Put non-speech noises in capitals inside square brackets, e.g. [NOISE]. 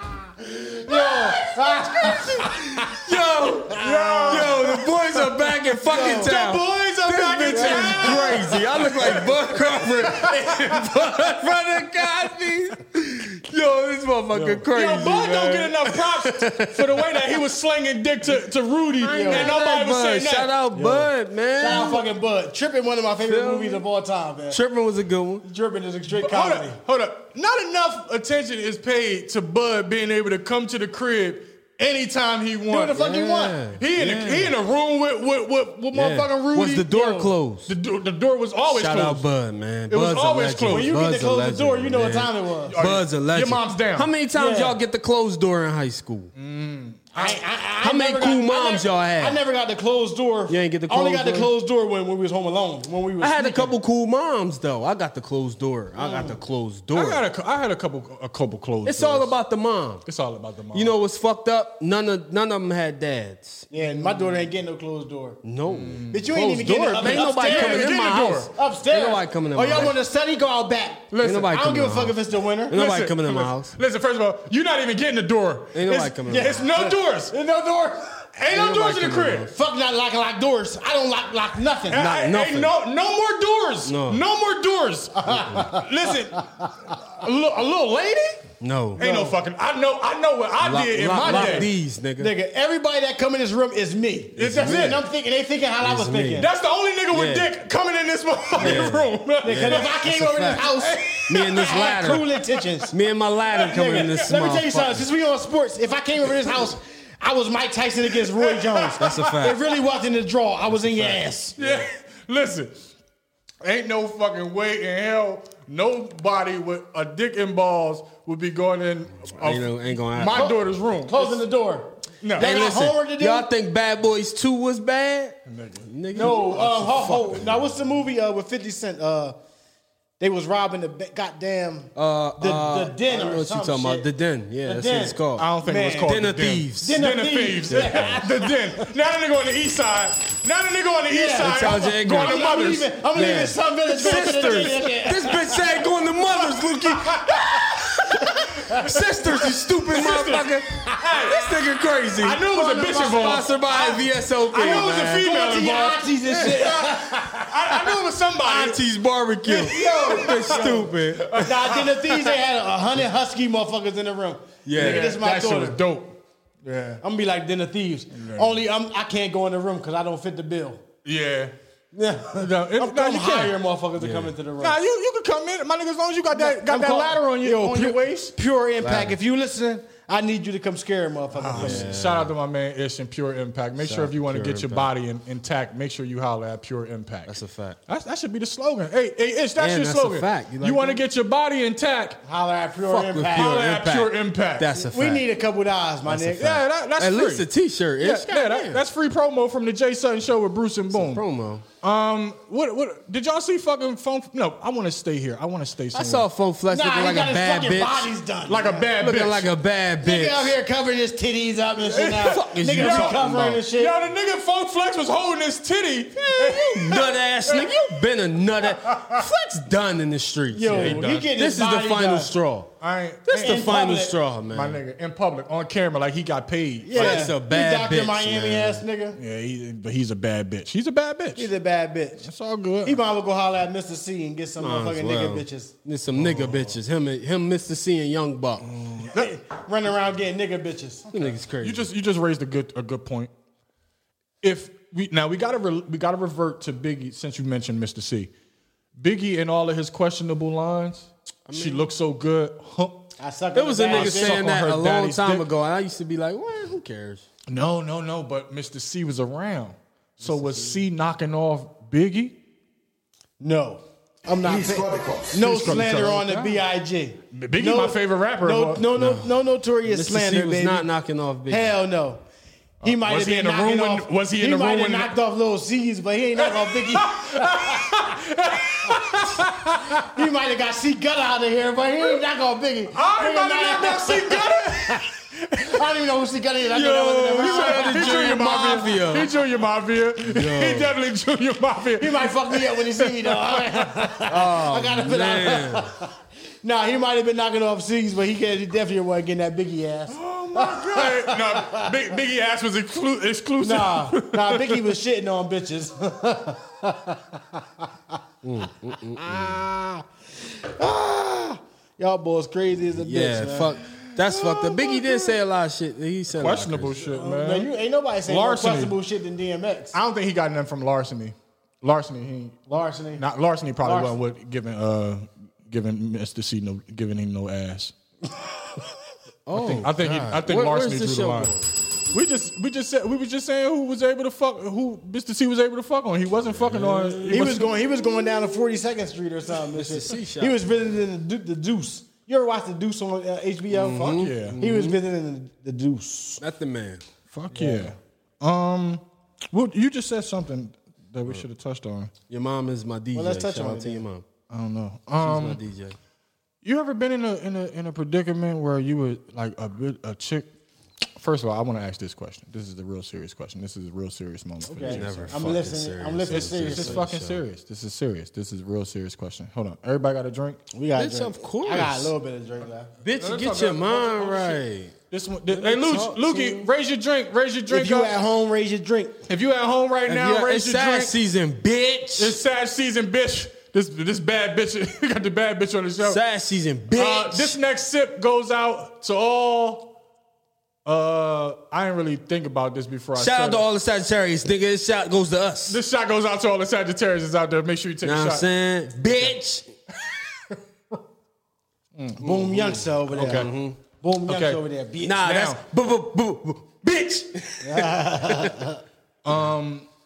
Yo, yo, yo, the boys are back in fucking town. The boys are this back in bitch is crazy. I look like Bud [LAUGHS] Crawford and Bud from the Cosby. Yo, this motherfucker crazy. Yo, Bud man. don't get enough props for the way that he was slanging dick to, to Rudy, and nobody was saying Bud. Shout that. out Bud, Shout out man. fucking Bud. Tripping one of my favorite Feel me? movies of all time, man. Tripping was a good one. Tripping is a straight Hold comedy. up, hold up. Not enough attention is paid to Bud being able to come to the crib anytime he what wants. the fuck you Yeah. want. He in, Yeah. the, he in the room with with with, with Yeah. motherfucking Rudy. Was the door Yo, closed? The, do- the door was always Shout out closed. Bud, man. It was Bud's a always legend. closed. When you get Bud's a to close legend, the door, you know what man. time it was. Are you- Bud's a legend. Your mom's down. How many times Yeah. y'all get the closed door in high school? I, I, I How many never cool got- I moms never- y'all had? I never got the closed door. You ain't get the I only closed got the door? closed door when, when we was home alone. When we was I had a sneaking. couple cool moms though. I got the closed door. I got the closed door. I got a, cou- I had a couple a couple closed. it's all doors. about the mom. It's all about the mom. You know what's fucked up? None of none of them had dads. Yeah, and my daughter ain't getting no closed door. No. But you ain't even getting door. up- Ain't nobody upstairs. coming Get in in my the house. door. Upstairs. Ain't nobody coming in Oh, my y'all house. want to study? Go out back. Ain't Listen, nobody I don't coming give a in fuck my if it's the winter. nobody Listen, coming in my listen, house. Listen, first of all, you're not even getting the door. Ain't nobody It's- coming in Yeah, my it's no doors. There's no doors. Ain't no nobody doors in the coming in my crib. house. Fuck not locking lock doors. I don't lock lock nothing. I- I- ain't nothing. no, no more doors. No. No, more doors. [LAUGHS] Listen, a little, a little lady. No. Ain't no fucking. I know. I know what I Lock- did in lock- my lock day. these, nigga. Nigga, everybody that come in this room is me. It's that's me. it. And I'm thinking, they thinking how I was me. thinking. That's the only nigga with Yeah. dick coming in this motherfucking Yeah. room. Because if I That's came a over to this fact. house, [LAUGHS] Me [LAUGHS] and this I had ladder. Cruel [LAUGHS] intentions. Me and my ladder coming Nigga, in this Let me tell you motherfucker. something. Since we on sports, if I came over to this house, I was Mike Tyson [LAUGHS] against Roy Jones. That's a fact. It really wasn't a draw. I was in your ass. [LAUGHS] Yeah. Listen, ain't no fucking way in hell nobody with a dick and balls would be going in a- Ain't no- ain't gonna happen. my daughter's room. Closing the door. No. They Hey, got homework to listen, do. y'all think Bad Boys 2 was bad? Nigga. Nigga. No, uh, ho, ho. now what's the movie uh, with Fifty Cent? Uh, they was robbing the ba- goddamn Uh, the, uh, the den I or know what you some talking shit. about. The Den. Yeah, The that's Den. what it's called. I don't think it was Man. called Den the of Thieves. Den, Den of of Thieves. Thieves. [LAUGHS] [LAUGHS] the Den. Now the nigga on the east side. Now the nigga on the east Yeah. side. Sounds going ignorant. to I'm, I'm mothers. leaving. I'm Yeah. leaving some village Sisters. this bitch said going to mothers, Lukey. Sisters, you stupid motherfucker. this nigga crazy. I knew it was a bitch involved. Sponsored by VSOP. I knew it was a man. female Auntie, involved. aunties and [LAUGHS] shit. I, I knew it was somebody. [LAUGHS] Auntie's barbecue. Yo, stupid. nah, then the thieves they had a hundred husky motherfuckers in the room. Yeah. nigga, this is my that shit was daughter. dope. Yeah. I'm gonna be like then the thieves. Only I'm, I can't go in the room because I don't fit the bill. Yeah. [LAUGHS] Yeah, No, it- I'm, no, I'm you can't. hiring motherfuckers to come into the room. Nah, you, you can come in, my nigga, as long as you got that, got I'm that call- ladder on, your, Yo, on pure, your waist. Pure impact. If you listen, I need you to come scare a motherfucker. Ah, from me. Shout out to my man Ish and Pure Impact. Make sure out if you want to to get Pure your body in, intact, make sure you holler at Pure Impact. That's a fact. That's- that should be the slogan. Hey, hey Ish, that's And your that's a slogan. fact. You You, like want to that? get your body intact? Holler at pure Fuck with impact. Pure Holler at Impact. Pure Impact. That's a fact. we need a couple of eyes, my That's a nigga. fact. yeah, that, that's At free. least a t-shirt. yeah, Ish. yeah that- Goddamn. that's free promo from the Jay Sutton Show with Bruce and Boom. promo. Um, what what did y'all see? Fucking phone? No, I want to stay here. I want to stay I somewhere. saw Fo Flex Nah, looking he like got a his bad fucking bitch. bodies done. like a bad Looking bitch. like a bad Nigga out bitch. here covering his titties up and shit. Now. Fuck is nigga you be talking covering about? his shit. Yo, the nigga Funk Flex was holding his [LAUGHS] titty. Nut ass nigga. You been a nut ass. Flex done in the streets. Yo, man. he done. getting This is his the body final done. straw. [LAUGHS] I ain't. This ain't- the in final public. straw, man. My nigga, in public, on camera, like he got paid. Yeah, Flex a bad you Dr. bitch, Miami man. ass nigga. Yeah, he, but he's a bad bitch. He's a bad bitch. He's a bad bitch. it's all good. He might as well go holler at Mr. C and get some motherfucking nigga bitches. There's some nigga bitches. Him, and- him, Mr. C and Young Buck. Mm. Running around getting nigga bitches. You niggas crazy. you just you just raised a good a good point. If we now we gotta re, we gotta revert to Biggie since you mentioned Mr. C. Biggie and all of his questionable lines. she looks so good. Huh. I suck there was a on the nigga bad dick. saying Suck on that her a long daddy's time dick. ago, and I used to be like, "Well, who cares?" No, no, no. But Mr. C was around. So was C knocking off Biggie? No. I'm not. He's scrubbing cups. no He's scrubbing slander cups. on the B.I.G. Biggie no, my favorite rapper, No, but- no, no, no, notorious Mr. slander, C was baby. not knocking off Big. Hell no. He might Uh, was have he been in the room knocking when- off. was he in the might room have when- knocked off little C's, but he ain't knocked off Biggie. [LAUGHS] he might have got C Gut out of here, but he ain't knocked off Biggie. I Nigga, ain't about nah. to knock off C. Gunner. [LAUGHS] I don't even know who C Gut is. [LAUGHS] I Yo, know he that said was the he Junior Junior Mafia. Mafia. He Junior Mafia. [LAUGHS] He definitely Junior Mafia. He might fuck me up when he see me though. [LAUGHS] I Oh, gotta [LAUGHS] put out. Man, Nah, he might have been knocking off C's, but he, could- he definitely wasn't getting that Biggie ass. [LAUGHS] Oh my [LAUGHS] god! no, Big, Biggie ass was exclu- exclusive. Nah, nah, Biggie was shitting on bitches. [LAUGHS] Ah. Ah. y'all boys crazy as a yeah, bitch. Man. fuck. That's fucked up. Biggie did say a lot of shit. He said a lot [LAUGHS] of questionable crazy- shit, Man, man. you ain't nobody saying more Larceny. questionable shit than DMX. I don't think he got nothing from larceny. Larceny, he ain't- Larceny. not larceny probably Larceny. wasn't what giving uh giving Mr. C no giving him no ass. I think I think, he, God. I think Where- larceny where's this drew the show line. going? We just we just said we was just saying who was able to fuck who Mr. C was able to fuck on. He wasn't fucking on. He was going. He was going down to Forty Second Street [LAUGHS] or something. and shit. Sea Shop. He was visiting the, Du- the Deuce. You ever watch the Deuce on uh, HBO? Mm-hmm. Fuck yeah. He was visiting the, the Deuce. Not the man. Fuck yeah. Um, well, you just said something that we should have touched on. Your mom is my DJ. let's touch Shout on out it to your mom. I don't know. She's Um, my DJ. You ever been in a in a in a predicament where you were like a bit a chick? First of all, I want to ask this question. This is the real serious question. This is a real serious moment. For Okay. this. Never I'm fucking listening. serious. I'm listening It's- it's This is seriously. fucking serious. This is serious. This is a real serious question. Hold on. Everybody got a drink? we got a Bitch, drink. of course. I got a little bit of drink left. Bitch, get your mind right. This one. th- hey, Luke, Lukey, raise your drink. Raise your drink If you up. at home, raise your drink. if you at home right now, Yeah, raise it's your sad drink. season, bitch. It's sad season, bitch. This this bad bitch. [LAUGHS] we got the bad bitch on the show. Sad season, Uh, bitch. this next sip goes out to all. Uh, I didn't really think about this before. I Shout said out to it. all the Sagittarius, nigga. This shout goes to us. This shot goes out to all the Sagittarians out there. Make sure you take you know a what I'm shot. saying? Bitch. Boom, youngster over there. Okay. Boom, youngster Mm-hmm. Okay. over there. Bitch. Nah, Now. that's bu- bu- bu- bu- bitch.